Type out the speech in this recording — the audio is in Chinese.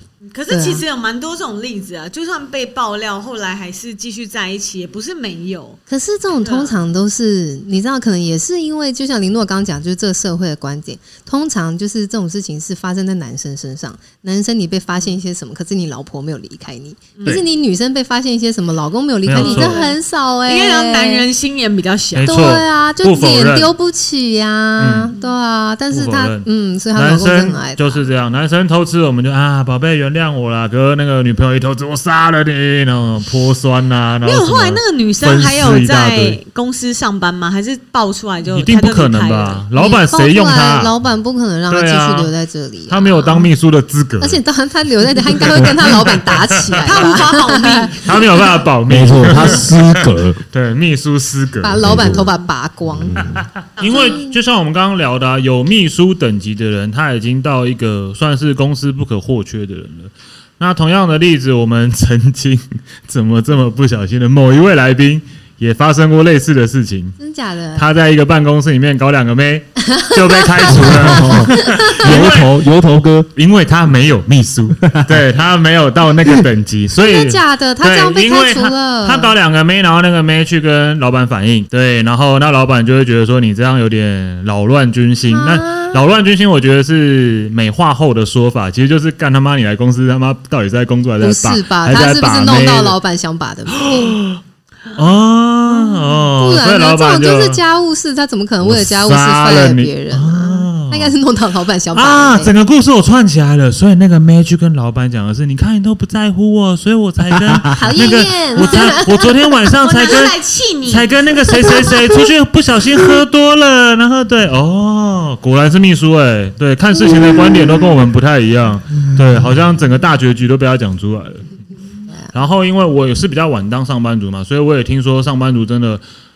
可对是啊其实有蛮多这种例子啊，就算被爆料，后来还是继续在一起，也不是没有。可是这种通常都是你知道，可能也是因为就像林诺刚刚讲，就是这个社会的观点，通常就是这种事情是发生在男生身上。男生你被发现一些什么，可是你老婆没有离开你，可是你女生被发现一些什么，老公没有离开没你，有错这很少哎、应该讲男人心眼比较小没，对错啊，就不否认嗯脸丢不起呀、对啊，但是不否她认嗯，所以她老男公真的很生爱她就是这样，男生偷吃我们就啊，宝贝原谅我啦，哥那个女朋友一偷吃我杀了你，然后泼酸呐、然没有。后什么后来那个女生还分有尸一大在堆公司上班吗？还是爆出来就一定不可她能就离开了吧？老板谁用他你爆出来啊？老板不可能让他对啊继续留在这里、他没有当，秘书的资格，而且当然他留在这，他应该会跟他老板打起来她无法吧，保 命。他没有办法保密没。错，他失格， 对，秘书失格，把老板头发拔光。嗯因为就像我们刚刚聊的、啊，有秘书等级的人，他已经到一个算是公司不可或缺的人了。那同样的例子，我们曾经怎么这么不小心的某一位来宾也发生过类似的事情。真假的？他在一个办公室里面搞两个妹，就被开除了，油头油头哥，因为他没有 秘书，对他没有到那个等级，所以真的假的？他对，这样被因为开除了。他。他搞两个妹，然后那个妹去跟老板反映，对，然后那老板就会觉得说你这样有点扰乱军心。啊那扰乱军心，我觉得是美化后的说法，其实就是干他妈你来公司他妈到底是在工作还不是在是把吧？还他在是不把是妹弄的到老板 想把的命？哦哦哦不，所以然呢老？这板种就是家务事，他怎么可能为了家务事我杀了 fire 你别人啊？哦他应该是弄到老板想把啊，的整命。个故事我串起来了，所以那个妹去跟老板讲的是，你看你都不在乎我，所以我才跟 讨那厌个厌我才我昨天晚上我才拿跟来气你，才跟那个谁谁谁出去不小心喝多了，然后对哦，果然是秘书哎、对，看事情的观点都跟我们不太一样，嗯对，好像整个大结局都被他讲出来了。啊然后因为我也是比较晚当上班族嘛，所以我也听说上班族真的，